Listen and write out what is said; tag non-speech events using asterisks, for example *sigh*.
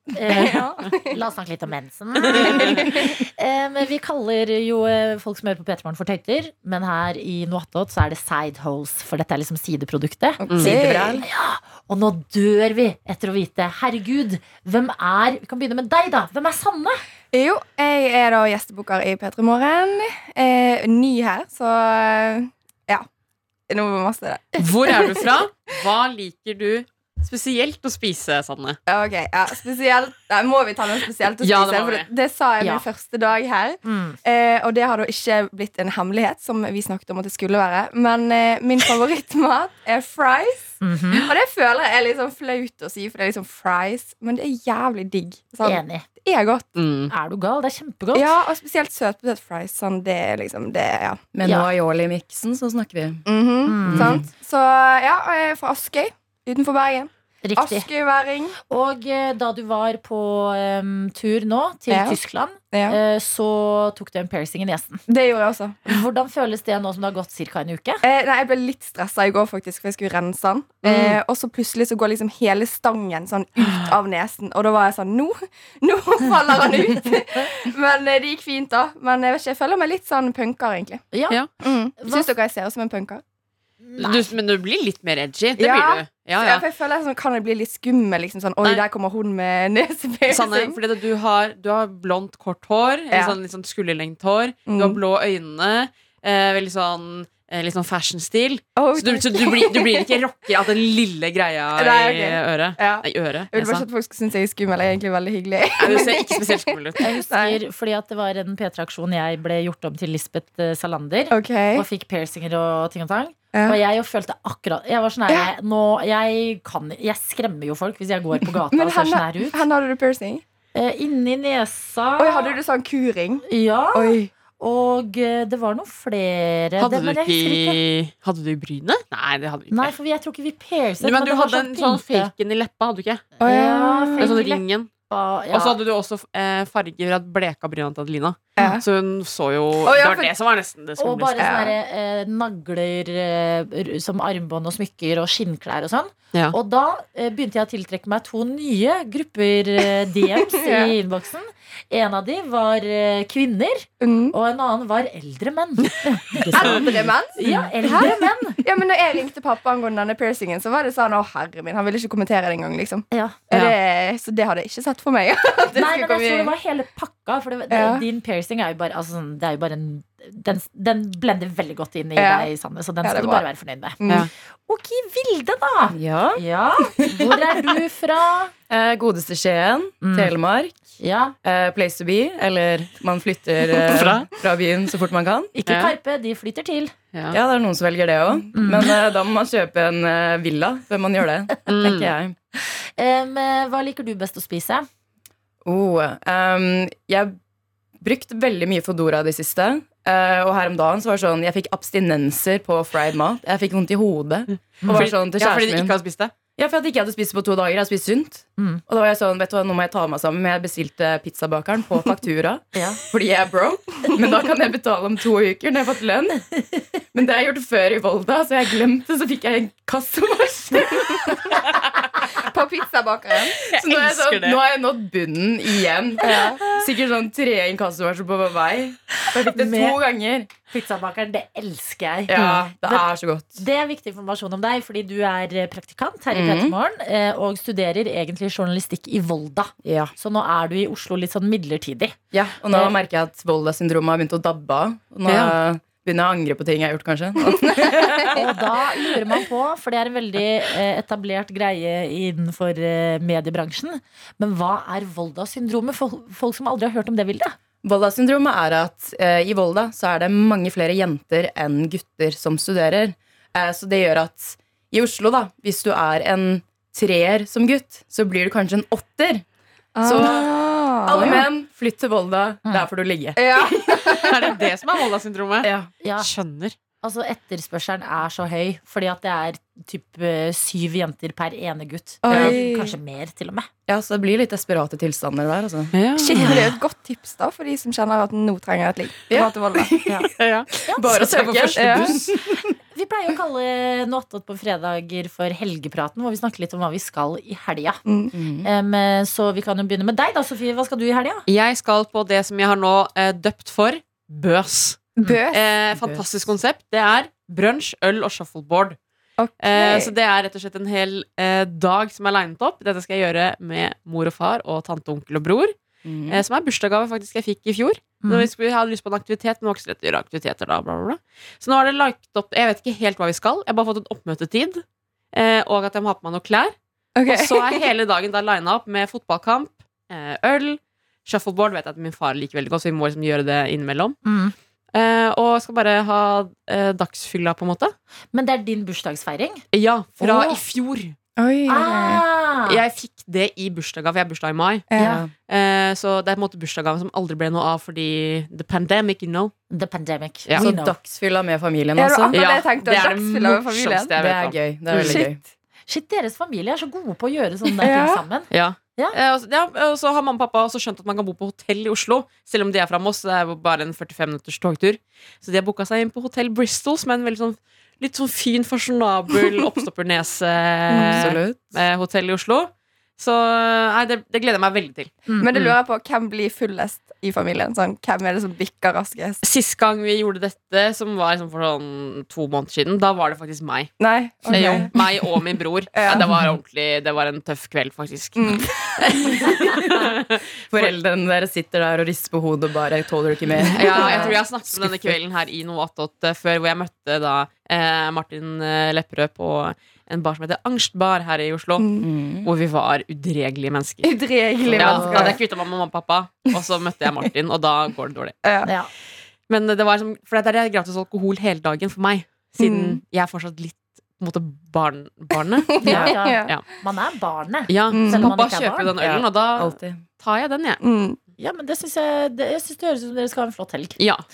Eh, La oss snakke litt om mensen. *laughs* eh, men vi kaller jo eh, folk som hører på Petermann for tøyter, men her i Noatot så er det sidehose, for dette er liksom sideproduktet. Mm. Sidebral. Og nå dør vi etter å vite Herregud, hvem er Vi kan begynne med deg, da. Hvem er Sanne? Jo, jeg er da gjestebukker i P3 Morgen. Eh, ny her, så eh, ja. Nå må vi masse det. Hvor er du fra? Hva liker du spesielt å spise, Sanne? Ok, ja, spesielt Nei, må vi ta noe spesielt å spise? Ja, det må for vi. det, det sa jeg min Ja. første dag her. Eh, og det har da ikke blitt en hemmelighet, som vi snakket om at det skulle være. Men eh, min favorittmat er fries. Mhm. Og det føler jeg er litt sånn flaut å si, for det er liksom fries. Men det er jævlig digg. Sånn, Enig. det er godt. Mm. Er du gal? Det er kjempegodt. Ja, og spesielt søtpotet fries. Sånn, det er liksom det, ja. Med Ja. Noaioli i miksen så snakker vi. Mhm, Mm. Sant? Så ja, og jeg er fra Askøy. Utenfor Bergen. Riktig. Askøyværing. Og eh, da du var på em, tur nå til Ja. Tyskland, Ja. eh, så tok du en piercing i nesen. Det gjorde jeg også. Hvordan føles det nå som det har gått ca. en uke? Eh, nei, Jeg ble litt stressa i går, faktisk, for jeg skulle rense den. Mm. Eh, og så plutselig så går liksom hele stangen sånn ut av nesen, og da var jeg sånn Nå nå faller *laughs* han ut! Men eh, det gikk fint, da. Men jeg vet ikke, jeg føler meg litt sånn punker, egentlig. Ja. Ja. Mm. Hva- Syns dere jeg ser ut som en punker? Du, men du blir litt mer edgy. Det Ja. blir du. Ja, Ja, ja. for jeg føler sånn, Kan jeg bli litt skummel? Liksom sånn, Oi, Nei. der kommer hun med Sanne, *laughs* nesepiercing. fordi du har, du har blondt, kort hår. eller Ja. Sånn, litt sånn skulderlengt hår. Mm. Du har blå øyne. Eh, veldig sånn eh, Litt sånn fashion-stil. Oh, Så, du, så du, blir, du blir ikke rocker av den lille greia *laughs* Nei, i øret. ja. Nei, øret. Jeg vil bare Nesa. ikke at folk skal synes jeg er skummel. Jeg er egentlig veldig hyggelig. *laughs* Nei, Du ser ikke spesielt skummel ut. Jeg husker fordi at det var en P3-aksjon jeg ble gjort om til Lisbeth eh, Salander. Ok Og fikk piercinger og ting og tang. Ja. Og jeg jo følte akkurat Jeg var sånn her jeg, nå, jeg, kan, jeg skremmer jo folk hvis jeg går *laughs* på gata Men og ser henne- sånn her ut. Hvor hadde du piercing? Eh, Inni nesa Oi, hadde du sånn kuring? Ja. Oi. Og eh, det var noen flere Hadde det, du men jeg ikke, husker ikke. Hadde du brynet? Nei, det hadde du ikke. Nei, for jeg tror ikke vi piercet. Du, men du det var hadde en sånn pynte. faken i leppa, hadde du ikke? Å, Ja, En sånn fake leppe, ringen. ja. Og så hadde du også eh, farger av bleka bryna til Adelina. Ja. Så hun så jo Å, ja, Det var for- det som var nesten det Og bare skumleste. sånne der, eh, nagler eh, r- som armbånd og smykker og skinnklær og sånn. Ja. Og da eh, begynte jeg å tiltrekke meg to nye grupper *laughs* eh, DMs Ja. i innboksen. En av de var eh, kvinner, Mm. og en annen var eldre *laughs* menn. Eldre menn? Ja, eldre menn. Ja, men da jeg ringte pappa angående denne piercingen, så var det sånn Å, herre min. Han ville ikke kommentere det engang, liksom. Ja. Er det, så det hadde jeg ikke sett for meg. *laughs* at det Nei, skulle men jeg komme tror det inn. var hele pakka. For det, det, Ja. din piercing er jo bare, altså, sånn, det er jo bare en den, den blender veldig godt inn i Ja. deg, Sanne, så den Ja, det skal er du bra. bare være fornøyd med. Mm. Ja. Ok, Vilde, da. Ja. Ja, Hvor er du fra? *laughs* Eh, godeste Skien, Mm. Telemark. Ja, Eh, place to be, eller man flytter eh, *laughs* Fra? fra? byen så fort man kan. Ikke Ja. Karpe, de flytter til. Ja. Mm. Ja, det er noen som velger det òg. Men eh, da må man kjøpe en eh, villa før man gjør *laughs* det, tenker jeg. Em, eh, hva liker du best å spise? Oh, ehm, jeg har brukt veldig mye Fodora de siste. eh, og her om dagen så var det sånn Jeg fikk abstinenser på fried mat. Jeg fikk vondt i hodet. Og var Mm. Fordi, sånn til ja, fordi kjæresten du min ikke hadde spist det? Ja, for at jeg ikke hadde spist på to dager. Jeg hadde spist sunt. Mm. Og da var jeg sånn, vet du hva, nå må jeg ta meg sammen. Men jeg bestilte pizzabakeren *laughs* på faktura. Ja. Fordi jeg er broke. Men da kan jeg betale om to uker når jeg har fått lønn. Men det har jeg gjort før i Volda, så jeg glemte det. Så fikk jeg en kassevarsel. På pizzabakeren. Jeg Så nå har jeg, elsker sånn, det. nå har jeg nådd bunnen igjen. Sikkert sånn tre inkassovarsler på vår vei. Og jeg fikk det Med- to ganger. Pizzabakeren, det elsker jeg. Ja, Mm. det er så godt. Det er viktig informasjon om deg, fordi du er eh, praktikant her i Mhm. Petermorgen eh, og studerer egentlig journalistikk i Volda. Ja. Så nå er du i Oslo litt sånn midlertidig. ja og nå merker jeg at Volda-syndromet har begynt å dabbe av. Og Nå Ja. begynner jeg å angre på ting jeg har gjort, kanskje. Og da lurer man på, for det er en veldig eh, etablert greie innenfor eh, mediebransjen, men hva er Volda-syndromet? Fol- Folk som aldri har hørt om det, Vilde? Volda-syndromet er at eh, i Volda så er det mange flere jenter enn gutter som studerer. Eh, så det gjør at i Oslo, da, hvis du er en treer som gutt, så blir du kanskje en åtter. Så alle menn, flytt til Volda. Der får du ligge. *laughs* Ja. Er det det som er Volda-syndromet? *laughs* Ja. Ja, Skjønner. altså etterspørselen er så høy, fordi at det er typ eh, syv jenter per ene gutt. Oi. Eh, Kanskje mer, til og med. ja, så det blir litt desperate tilstander der, altså. Shit, men Det er jo et godt tips da for de som kjenner at nå trenger jeg et ligg. Dra til *laughs* Volda. *laughs* Ja. Bare å Se på søke. første Ja. buss. Vi pleier å kalle Nåttot på fredager for Helgepraten, hvor vi snakker litt om hva vi skal i helga. Mm. Mm. Em, eh, så vi kan jo begynne med deg, da, Sofie. Hva skal du i helga? Jeg skal på det som jeg har nå eh, døpt for Bøs. Bøs. Eh, fantastisk konsept. Det er brunsj, øl og shuffleboard. Ok. Eh, så det er rett og slett en hel eh, dag som er linet opp. Dette skal jeg gjøre med mor og far og tante, onkel og bror. Mm. Eh, som er bursdagsgave faktisk jeg fikk i fjor. Når vi skulle ha lyst på en aktivitet, men det var ikke så lett å gjøre aktiviteter da. Bla, bla, bla. Så nå er det lagt opp Jeg vet ikke helt hva vi skal. Jeg har bare fått en oppmøtetid. Eh, og at jeg må ha på meg noen klær. Ok. Og så er hele dagen da lina opp med fotballkamp, eh, øl, shuffleboard vet jeg at min far liker veldig godt, så vi må liksom gjøre det innimellom. Mm. Eh, og skal bare ha eh, dagsfylla, på en måte. Men det er din bursdagsfeiring. Ja, fra Åh. i fjor. *laughs* Oi. Ah! Jeg fikk det i bursdagsgave. Jeg har bursdag i mai. Ja. Ja. Eh, så det er på en måte bursdagsgave som aldri ble noe av fordi the pandemic, you know. The pandemic. Ja. Så We know. dagsfylla med familien, Ja, det var akkurat altså. det jeg tenkte. det er det Dagsfylla med familien. morsomste jeg Det vet er om. gøy. Det er veldig gøy. Shit. Shit, deres familie er så gode på å gjøre sånne der Ja. ting sammen. Ja. Ja. Eh, og så- ja, og så har mamma og pappa også skjønt at man kan bo på hotell i Oslo. Selv om de er fra Moss, så det er jo bare en 45 minutters togtur. Så de har booka seg inn på Hotell Bristol, som er en veldig sånn litt sånn fin, *laughs* fasjonabel Eh, oppstoppernes-hotell Absolutt. i Oslo. Så eh, nei, det, det gleder jeg meg veldig til. Mm. Men det lurer jeg på, hvem blir fullest i familien? Sånn, hvem er det som bikker raskest? Sist gang vi gjorde dette, som var liksom for sånn to måneder siden, da var det faktisk meg. Nei? ok. Eh, Jo, meg og min bror. *laughs* Ja. ja. Det var ordentlig, det var en tøff kveld, faktisk. Mm. Foreldrene deres sitter der og rister på hodet og bare tåler du ikke mer. *laughs* Ja, jeg tror jeg har snakket om denne kvelden her i noe attåt eh, før, hvor jeg møtte da eh, Martin eh, Lepperød på en bar som heter Angst Bar her i Oslo. Mm. Mm. Hvor vi var udregelige mennesker. Udregelige Ja, da hadde mennesker. jeg kvittet meg med mamma og pappa, og så møtte jeg Martin, og da går det dårlig. Ja. Men det var som, for der er gratis alkohol hele dagen for meg, siden Mm. jeg er fortsatt litt på en måte barn, *laughs* barnet. Ja, ja. *laughs* Ja. Ja. Man er barnet. Ja, Mm. Så Selv om man pappa ikke er kjøper barn. den ølen, og da Alltid. tar jeg den, jeg. Mm. Ja, men det synes jeg, det, jeg synes det høres ut som dere skal ha en flott helg. Ja.